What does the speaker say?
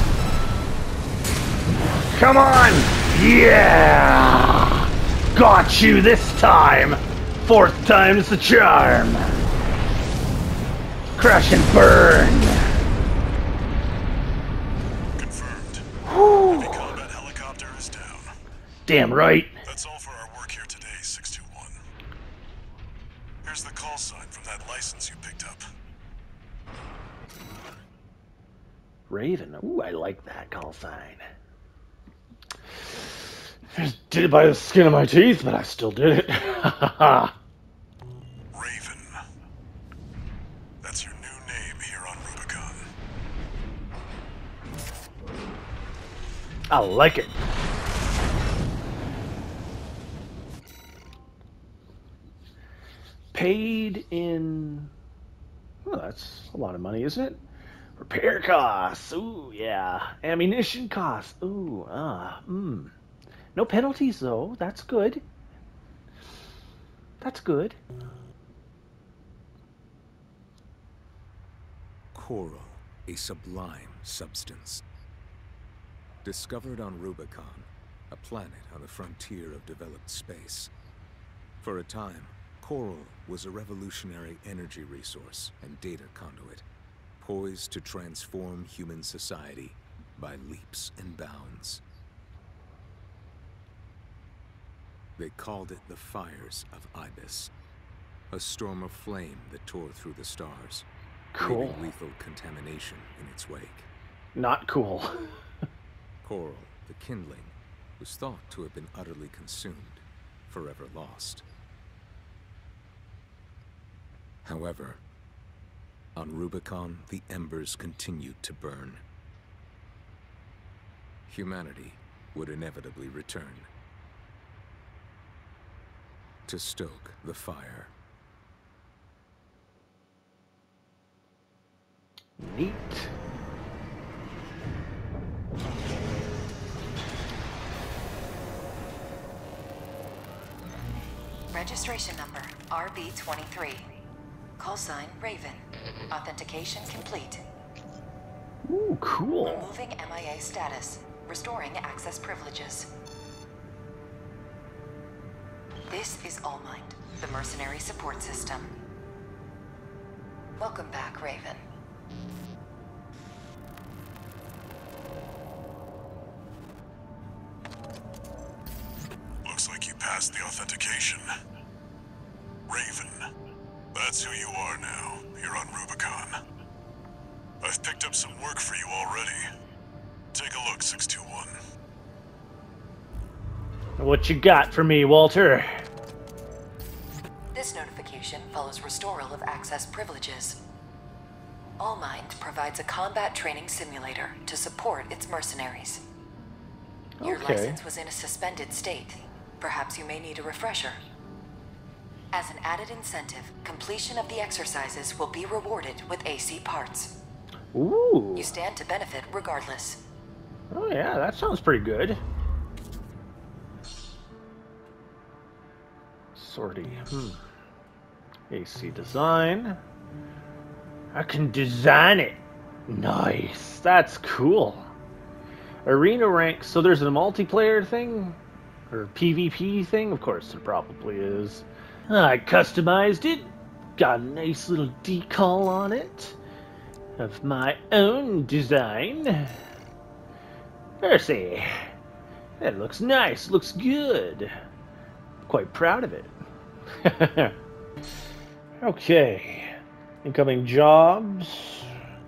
Come on! Yeah! Got you this time! Fourth time's the charm! Crash and burn! Confirmed. Heavy combat helicopter is down. Damn right! That's all for our work here today, 621. Here's the call sign from that license you picked up. Raven. Ooh, I like that call sign. Just did it by the skin of my teeth, but I still did it. Raven. That's your new name here on Rubicon. I like it. Paid in Well, that's a lot of money, isn't it? Repair costs. Ooh, yeah. Ammunition costs. Ooh, ah, mmm. No penalties, though. That's good. That's good. Coral, a sublime substance. Discovered on Rubicon, a planet on the frontier of developed space. For a time, coral was a revolutionary energy resource and data conduit, poised to transform human society by leaps and bounds. They called it the Fires of Ibis, a storm of flame that tore through the stars, Cool. leaving lethal contamination in its wake. Not cool. Coral, the kindling, was thought to have been utterly consumed, forever lost. However, on Rubicon, the embers continued to burn. Humanity would inevitably return to stoke the fire. Neat. Registration number RB23. Call sign Raven. Authentication complete. Ooh, cool. Removing MIA status. Restoring access privileges. This is Allmind, the mercenary support system. Welcome back, Raven. Looks like you passed the authentication. Raven. That's who you are now. You're on Rubicon. I've picked up some work for you already. Take a look, 621. What you got for me, Walter? This notification follows restoral of access privileges. Allmind provides a combat training simulator to support its mercenaries. Your Okay. license was in a suspended state. Perhaps you may need a refresher. As an added incentive, completion of the exercises will be rewarded with AC parts. Ooh. You stand to benefit regardless. Oh yeah, that sounds pretty good. Sortie. Hmm. AC design. I can design it. Nice. That's cool. Arena rank. So there's a multiplayer thing? Or PvP thing? Of course, there probably is. I customized it. Got a nice little decal on it. Of my own design. Percy. That looks nice. Looks good. Quite proud of it. okay. Incoming jobs.